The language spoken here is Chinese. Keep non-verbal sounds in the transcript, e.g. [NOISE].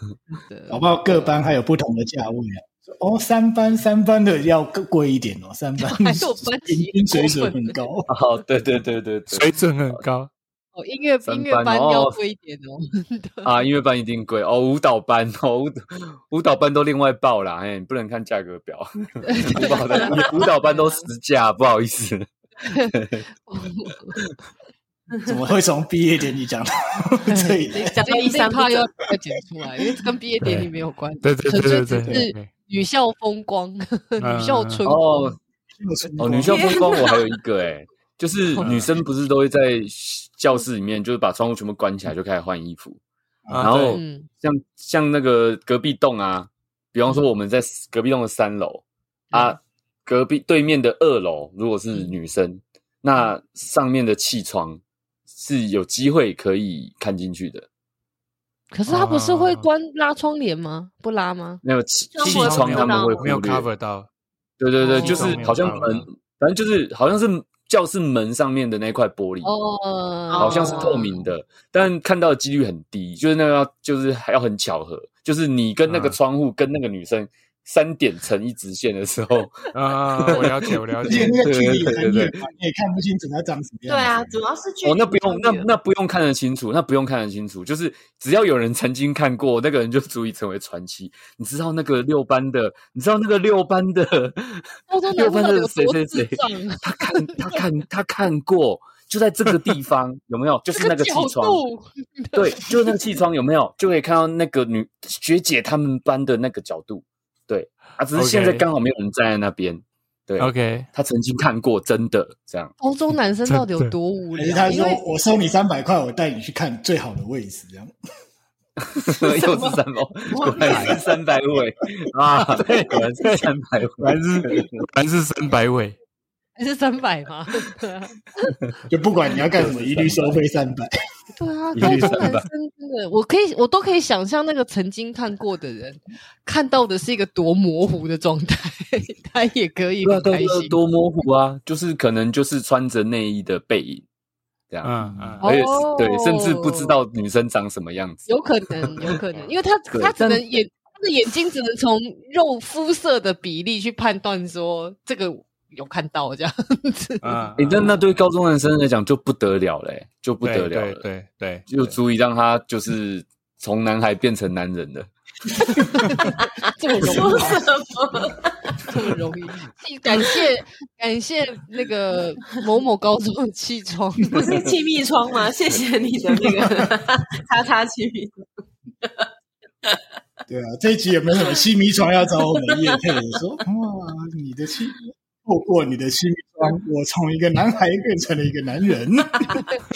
搞的。不好各班还有不同的价位啊。哦，三班三班的要更贵一点哦，三班还有班级平均水准很高， [LAUGHS] 哦，对对对对对水准很高。哦，音乐三音乐班班哦要贵一点 [LAUGHS] 哦。啊，音乐班一定贵哦，舞蹈班哦，舞舞蹈班都另外报啦，哎、你不能看价格表， [LAUGHS] 舞蹈班舞蹈班都实价，不好意思。 [LAUGHS] 怎么会从毕业典礼讲到 [LAUGHS] 这里来？讲到这衣一衫不趴又整要，要剪出来，因为这跟毕业典礼没有关系。对对对对对纯粹对只对是，女校风光， [LAUGHS] 女校春光。哦哦，女校风光我还有一个哎、就是女生不是都会在教室里面，就是把窗户全部关起来就开始换衣服，啊然后对嗯，像像那个隔壁栋啊，比方说我们在隔壁栋的三楼嗯啊，隔壁对面的二楼如果是女生，那上面的气窗是有机会可以看进去的。可是他不是会啊关拉窗帘吗？不拉吗？那个气窗户气有窗他们会忽没有略 cover 到，对对对，哦就是气窗没有好像 cover 门到，反正就是好像是教室门上面的那块玻璃，哦，好像是透明的，但看到的几率很低，就是那个要就是还要很巧合，就是你跟那个嗯窗户跟那个女生三点成一直线的时候，啊，我了解，我了而且解。那个距 [LAUGHS] 对对离对很对远嘛，你也看不清楚它长什么对样。啊，，主要是去哦，那不用，那那不用看得清楚，那不用看得清楚，就是只要有人曾经看过，那个人就足以成为传奇。你知道那个六班的，你知道那个六班的，高中男六生班到底的有谁多谁智谁，障啊？他看他看他看过，就在这个地方，有没有？就是那个气角窗，度，对，就是那个气窗有没有，就可以看到那个女学姐她们班的那个角度。对啊，只是现在 OK 刚好没有人站在那边。对 OK，他曾经看过，真的这样。高中男生到底有多无可是聊？他因说为我收你三百块，我带你去看最好的位置，这样。 [LAUGHS] 又是三百，果然是三百尾啊！对，果然是三百尾，果然是果然是三百尾，还是三百吗？ [LAUGHS] 对啊，就不管你要干什么，一律收费三百。对啊，一高律中300男生真的，我可以，我都可以想象那个曾经看过的人，看到的是一个多模糊的状态， [LAUGHS] 他也可以对啊，很对啊开对心啊，。多模糊啊！就是可能就是穿着内衣的背影这样，嗯嗯，哦而且对，甚至不知哦道女生长什么样子。有可能，有可能，因为他对他只但能眼他的眼睛只能从肉肤色的比例去判断说这个有看到这样 [LAUGHS] 子。啊，诶但那对高中男生来讲就不得了嘞、就不不得了了，对对，就足以让他就是从男孩变成男人了。这么容易说吗， [LAUGHS] 什么？这么容易。感谢感谢那个某某高中的气窗， [LAUGHS] 不是气密窗吗？谢谢你的那个叉叉气密窗。对啊，这一集有没有什么七米床要找我们叶配？我说哇，你的七透过你的七米床，我从一个男孩变成了一个男人。